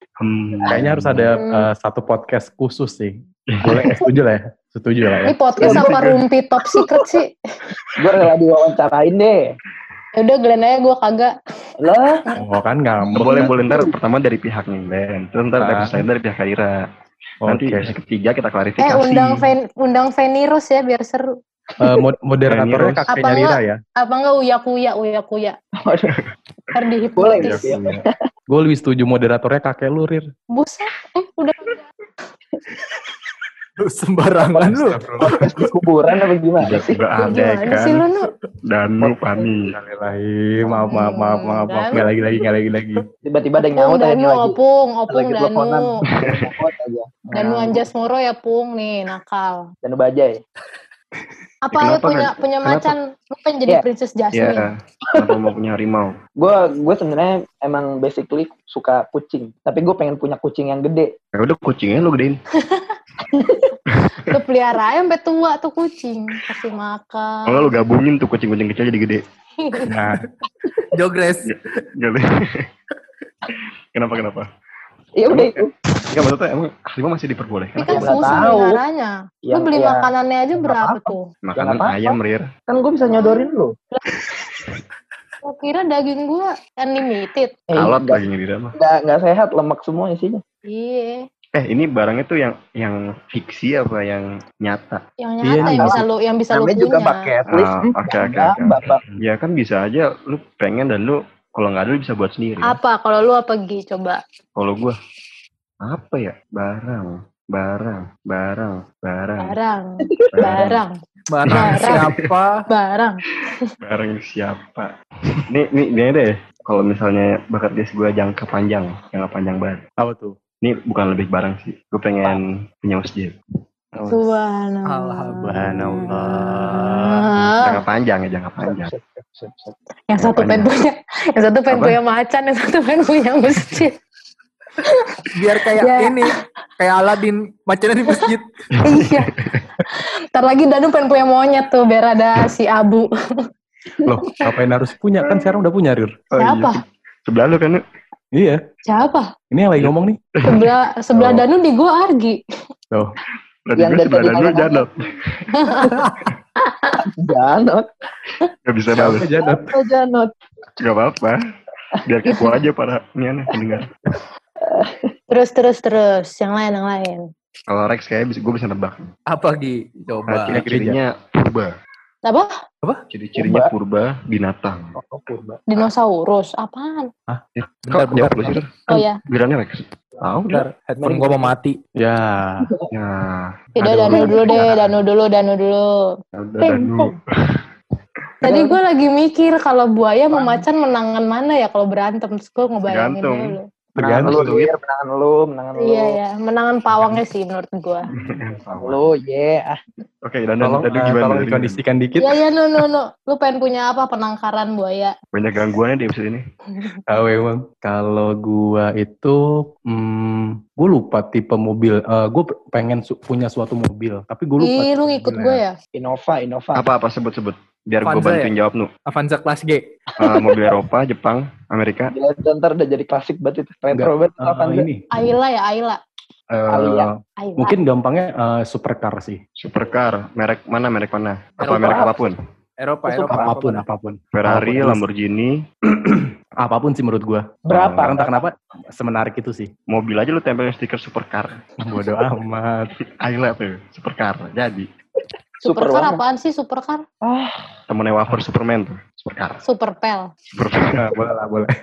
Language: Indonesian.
Hmm. Kayaknya harus ada Hmm. eh, satu podcast khusus sih. Boleh setuju lah ya. Setuju lah ya. Ini podcast Iya, apa rumpi top secret sih? Gue rela diwawancarain deh. Ya udah Glenn aja gue kagak. Lah, Oh kan nggak boleh boleh ntar pertama dari pihaknya Ben terus ntar Ah. dari saya dari pihak Kaira Nanti Oke. ketiga kita klarifikasi. Eh undang Ven, undang Venirus ya biar seru. Eh, mod- moderatornya Venirus. kakeknya Apa Rira ya. Apa enggak uya kuya uya kuya. Waduh. Ntar Boleh Ya, dihipnotis. ya. punya. Gue lebih setuju moderatornya kakek lu, Rir. Buset, eh udah Lu sembarangan lu. Podcast di kuburan apa gimana Udah, sih? udah ada ya gimana kan. sih lu nu? Danu panik. Astagfirullahaladzim, maaf, maaf, maaf, maaf, maaf. Dan- Nggak lagi, lagi, nggak lagi, lagi. Tiba-tiba ada yang Pung nyaut aja Danu, lagi. opung, opung Lagi Danu. teleponan. Nyaut aja. Danu Nah, Anjas Moro ya pung nih nakal. Danu Bajai. Apa Ya, lu kenapa punya punya Kenapa? macan? Lu pengen jadi Ya. Princess Jasmine? Ya, kenapa mau punya harimau? Gue gue sebenarnya emang basically suka kucing, tapi gue pengen punya kucing yang gede. Ya udah kucingnya lu gedein. Lu pelihara aja sampai tua tuh kucing, kasih Ah. makan. Kalau lu gabungin tuh kucing-kucing kecil jadi gede. Nah, Jogres. Iya. Gak deh. kenapa kenapa? Iya udah itu. Enggak maksudnya emang harimau masih diperbolehkan. Tapi kan Aku nggak susah tahu. peliharanya. Lu Yang- beli ya, makanannya aja berapa tuh? Makanan apa-apa. ayam rir. Kan gue bisa nyodorin lu. Gua kira daging gua unlimited. Eh, Alat nggak- lagi di mah. nggak nggak sehat, lemak semua isinya. Iya, Eh ini barangnya tuh yang yang fiksi apa yang nyata? yang Iya, nyata yang iya. bisa lu yang bisa lu Namanya punya. juga bucket list. Ah, Hmm, oke, oke, ada oke. babak. Ya kan bisa aja lu pengen dan lu kalau nggak ada lu bisa buat sendiri. kan, Apa kalau lu apa Gi coba? Kalau gua apa ya? Barang, barang, barang, barang, Barang, barang, Barang Barang. siapa? barang. barang siapa? Nih, nih, ini deh. Kalau misalnya bakat guys gua jangka panjang, jangka panjang banget. apa tuh? Ini bukan lebih barang sih. Gue pengen punya masjid. Subhanallah. Ah. Jangka panjang ya, jangka panjang. Set, set, set, set. Yang satu pengen punya, yang satu pengen Apa? punya macan, yang satu pengen punya masjid. Biar kayak Ya. ini, kayak Aladin macannya di masjid. iya. Ntar lagi Danu pengen punya monyet tuh biar ada si Abu. Loh, ngapain harus punya? Kan sekarang udah punya, Rir. Oh, iya. Siapa? Sebelah lu kan? Nuk? Iya, Siapa? ini yang lagi ngomong nih. Sebelah sebelah Oh. Danu di gua Argi. Loh, Berarti Yang gue dari sebelah tadi dan lu malam. janot. Janot, Gak bisa siapa Iya, balas. Janot? Oh, apa janot. Gak apa-apa. Biar kepo aja para ini aneh pendengar. Terus terus terus, yang lain yang lain. Kalau Rex kayak bisa, gue bisa nebak. Apa Gi? Nah, Coba. ciri-cirinya purba. Apa? Ciri-cirinya purba binatang. Oh, purba. Dinosaurus? Apaan? Bentar, Kok jawab lu bentar. sih? Rir? Oh ya, Bilangnya Rex. Ah udah. Bentar, headphone gua mau mati. Ya, Nah, udah Aduh. Iya. Danu dulu deh, Danu dulu, Danu dulu. Ya, udah dan lu. Iya. Tadi gue lagi mikir kalau buaya sama macan menangan mana ya kalau berantem, terus gue ngebayangin Tergantung. dulu. Menangan tergantung. lu, Lir, menangan lu, menangan lu. Iya ya, menangan pawangnya sih menurut gue. Lu, ye. ah. Oke, dan dan Tolong, dan lu eh, gimana? tolong Dan lu dikondisikan Gitu. dikit. Iya ya, no no no, lu pengen punya apa penangkaran buaya? gimana? Banyak gangguannya di episode ini. Tahu emang. Kalau gua itu, hmm, gua lupa tipe mobil. Eh, gua pengen su- punya suatu mobil, tapi gua lupa. Ih, tipe lu ngikut mobilnya. gue ya? Innova, Innova. Apa apa sebut-sebut. Biar gue Avanza bantuin jawab nu. Avanza kelas G. Eh, mobil Eropa, Jepang, Amerika. Gila, ntar udah jadi klasik banget itu. Retro banget. Ah, Eh, apa ini. Ayla ya Ayla. eh, Iya. Alia. Ayla. mungkin gampangnya eh, supercar sih. Supercar, merek mana merek mana? Apa Eropa. merek apapun? Eropa, Super Eropa. Apapun, apapun. Ferrari, Lamborghini, Apapun sih menurut gua. Berapa? Karena entah kenapa semenarik itu sih. mobil aja lu tempelin stiker supercar. Bodoh amat. Ayla tuh, supercar. Jadi, supercar Superwoman. apaan sih supercar? temennya wafer Superman tuh, supercar. Superpel. Supercar. Nah, boleh lah, boleh.